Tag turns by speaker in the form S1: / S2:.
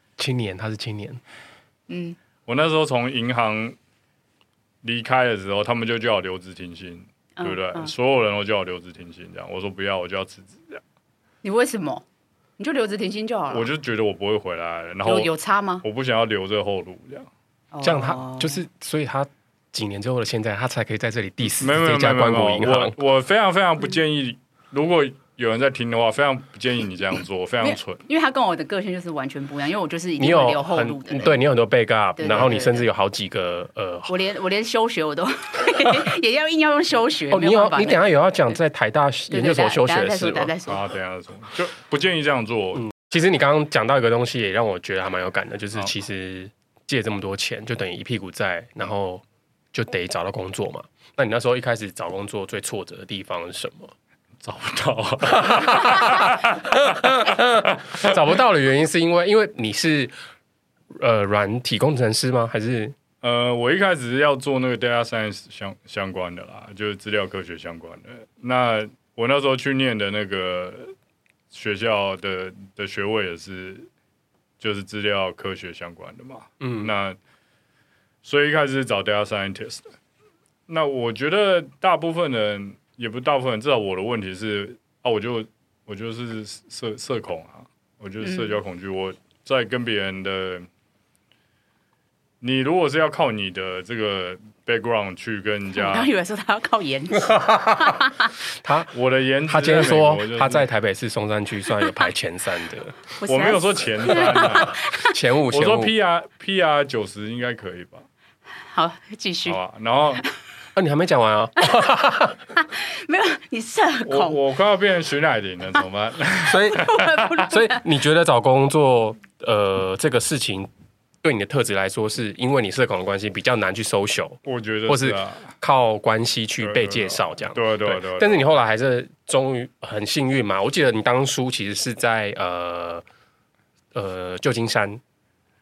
S1: 青年他是青年，
S2: 嗯，
S3: 我那时候从银行离开的时候，他们就叫我留职停薪，
S2: 嗯
S3: 对不对？
S2: 嗯
S3: 所有人都叫我留职停薪，这样我说不要，我就要辞职，
S2: 你为什么？你就留职停薪就好了。
S3: 我就觉得我不会回来了，然后
S2: 啊有有差吗？
S3: 我不想要留这个后路，这样。
S1: 这样他
S2: 哦
S1: 就是，所以他几年之后的现在，他才可以在这里 diss
S3: 没有没
S1: 这
S3: 有
S1: 家
S3: 没有
S1: 关
S3: 没
S1: 谷银
S3: 有，
S1: 行
S3: 我。我非常非常不建议，如果有人在听的话，非常不建议你这样做，非常蠢。
S2: 因为他跟我的个性就是完全不一样，因为我就是一
S1: 你
S2: 定会
S1: 有
S2: 留后路
S1: 很
S2: 的人。
S1: 对你有很多 backup，
S2: 对对
S1: 然后你
S2: 对对
S1: 甚至有好几个呃，
S2: 我连我连休学我都 也要硬要用休学，
S1: 哦，
S2: 没
S1: 你
S2: 有
S1: 有
S2: 办法
S1: 你等一下有要讲在台大
S2: 对
S1: 研
S2: 对
S1: 究所
S2: 等下
S1: 休学
S2: 等下再
S1: 的事
S2: 说，
S1: 吗
S2: 等下？再说。
S3: 啊，等一下再说，就不建议这样做。
S1: 其实你刚刚讲到一个东西，也让我觉得还蛮有感的，就是
S3: 好
S1: 其实借这么多钱，就等于一屁股债，然后就得找到工作嘛。那你那时候一开始找工作最挫折的地方是什么？
S3: 找不到 啊，
S1: 找不到的原因是因为因为你是呃软体工程师吗？还是
S3: 呃，我一开始是要做那个 data science 相相关的啦，就是资料科学相关的。那我那时候去念的那个学校的的学位也是，就是资料科学相关的嘛。
S1: 嗯
S3: 那所以一开始是找 data scientist 的。那我觉得大部分人也不大部分人，至少我的问题是啊，我就我就是社社恐啊，我就是社交恐
S2: 嗯
S3: 惧。我在跟别人的，你如果是要靠你的这个 background 去跟人
S2: 哦我
S3: 家
S2: 刚，以为说他要靠颜值，
S1: 他
S3: 我的颜值
S1: 他今天
S3: 在美
S1: 说
S3: 国就是
S1: 他在台北市松山区算有排前三 的
S2: 实
S3: 我
S2: 在
S3: 没有说
S2: 是
S3: 前三、啊，
S1: 前五，
S3: 我
S1: 前
S3: 说
S1: 五
S3: PR PR 九十应该可以吧？
S2: 好继续
S3: 好，吧，然后
S1: 啊，你还没讲完啊，
S2: 没有你社
S3: 我
S2: 恐，
S3: 我快要变成徐乃麟了，怎么办？
S1: 所以
S2: 不 然
S1: 所以你觉得找工作，呃，这个事情对你的特质来说，是因为你社恐的关系比较难去 social，
S3: 我觉得
S1: 或
S3: 是
S1: 是
S3: 啊，
S1: 靠关系去被介绍这样。
S3: 对啊对啊对啊对啊
S1: 但是你后来还是终于很幸运嘛，我记得你当初其实是在呃呃旧金山，